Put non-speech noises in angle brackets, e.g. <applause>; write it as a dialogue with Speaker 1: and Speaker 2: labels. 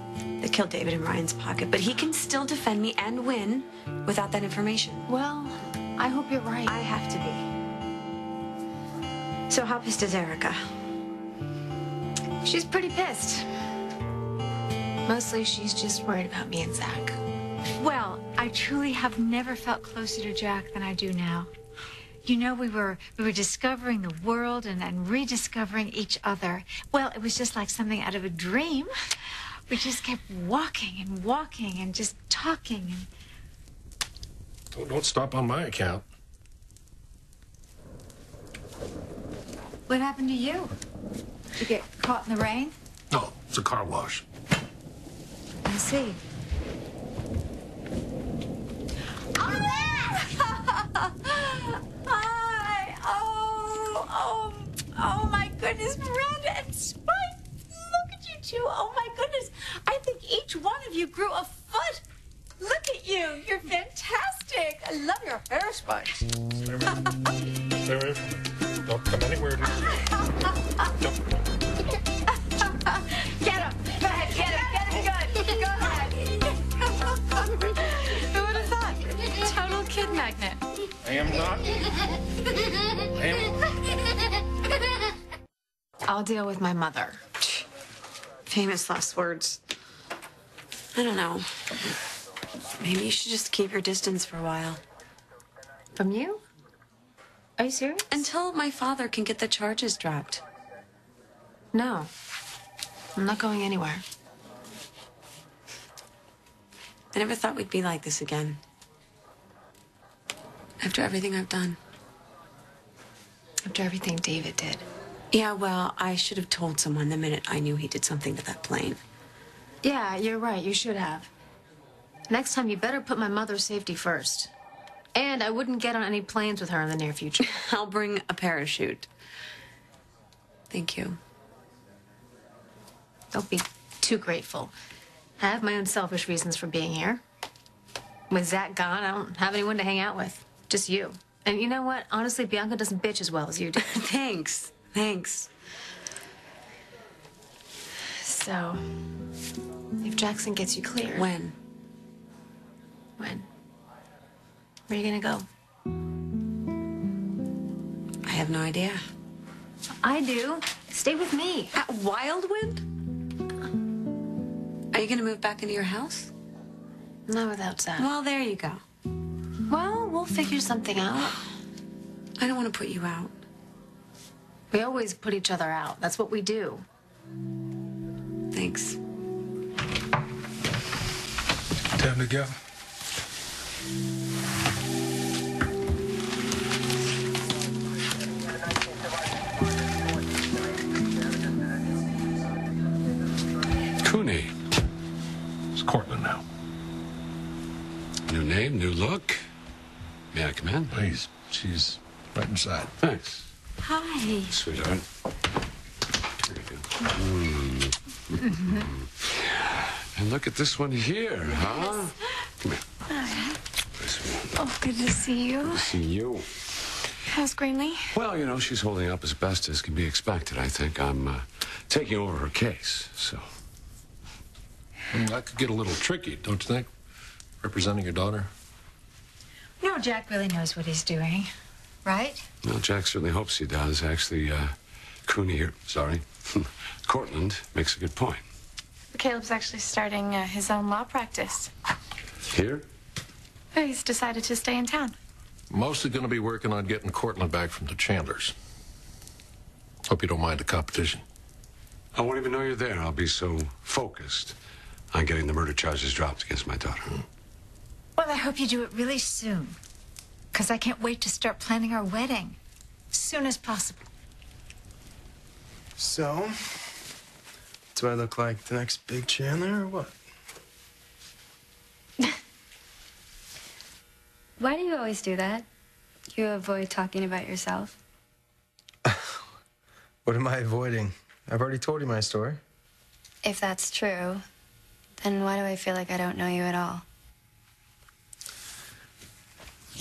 Speaker 1: that killed David in Ryan's pocket. But he can still defend me and win without that information.
Speaker 2: Well, I hope you're right.
Speaker 1: I have to be. So how pissed is Erica?
Speaker 2: She's pretty pissed. Mostly, she's just worried about me and Zach.
Speaker 3: Well, I truly have never felt closer to Jack than I do now. You know, we were we were discovering the world and, and rediscovering each other. Well, it was just like something out of a dream. We just kept walking and walking and just talking and
Speaker 4: Don't, don't stop on my account.
Speaker 3: what happened to you? Did you get caught in the rain?
Speaker 4: No, it's a car wash.
Speaker 3: I see. <laughs> Hi! Oh, oh, oh my goodness, Miranda and Spike! Look at you two! Oh my goodness! I think each one of you grew a foot. Look at you! You're fantastic! I love your hair, Spike.
Speaker 4: Stay away from me. Don't come anywhere near me. <laughs> Don't. Am not. I am.
Speaker 2: I'll deal with my mother.
Speaker 1: Famous last words. I don't know. Maybe you should just keep your distance for a while.
Speaker 2: From you? Are you serious?
Speaker 1: Until my father can get the charges dropped.
Speaker 2: No. I'm not going anywhere.
Speaker 1: I never thought we'd be like this again. After everything I've done.
Speaker 2: After everything David did.
Speaker 1: Yeah, well, I should have told someone the minute I knew he did something to that plane.
Speaker 2: Yeah, you're right. You should have. Next time, you better put my mother's safety first. And I wouldn't get on any planes with her in the near future. <laughs>
Speaker 1: I'll bring a parachute. Thank you.
Speaker 2: Don't be too grateful. I have my own selfish reasons for being here. With Zach gone, I don't have anyone to hang out with. Just you. And you know what? Honestly, Bianca doesn't bitch as well as you do. <laughs> <laughs>
Speaker 1: Thanks. Thanks.
Speaker 2: So, if Jackson gets you cleared,
Speaker 1: When?
Speaker 2: when? Where are you gonna go?
Speaker 1: I have no idea.
Speaker 2: I do. Stay with me.
Speaker 1: At Wildwind? Are you gonna move back into your house?
Speaker 2: Not without Zach.
Speaker 1: Well, there you go.
Speaker 2: Well, we'll figure something out.
Speaker 1: I don't want to put you out.
Speaker 2: We always put each other out. That's what we do.
Speaker 1: Thanks.
Speaker 4: Time to go.
Speaker 5: Cooney.
Speaker 4: It's Cortlandt now.
Speaker 5: New name, new look. May I come in?
Speaker 4: Please, she's right inside.
Speaker 5: Thanks,
Speaker 2: Hi.
Speaker 5: sweetheart. Here you go. Mm. And look at this one here, huh? Come here. This one.
Speaker 2: Oh, good to see you.
Speaker 5: See you.
Speaker 2: How's Greenlee?
Speaker 5: Well, you know, she's holding up as best as can be expected. I think I'm uh, taking over her case, so.
Speaker 4: Mm, That could get a little tricky, don't you think? Representing your daughter.
Speaker 3: No, Jack really knows what he's doing, right?
Speaker 5: Well, Jack certainly hopes he does. Actually, uh, Cooney here, sorry, <laughs> Cortlandt makes a good point.
Speaker 6: Caleb's actually starting uh, his own law practice.
Speaker 5: Here?
Speaker 6: Oh, He's decided to stay in town.
Speaker 4: Mostly going to be working on getting Cortlandt back from the Chandlers. Hope you don't mind the competition.
Speaker 5: I won't even know you're there. I'll be so focused on getting the murder charges dropped against my daughter.
Speaker 3: Well, I hope you do it really soon. Because I can't wait to start planning our wedding. As soon as possible.
Speaker 7: So, do I look like the next big Chandler or what? <laughs>
Speaker 8: Why do you always do that? You avoid talking about yourself. <laughs>
Speaker 7: What am I avoiding? I've already told you my story.
Speaker 8: If that's true, then why do I feel like I don't know you at all?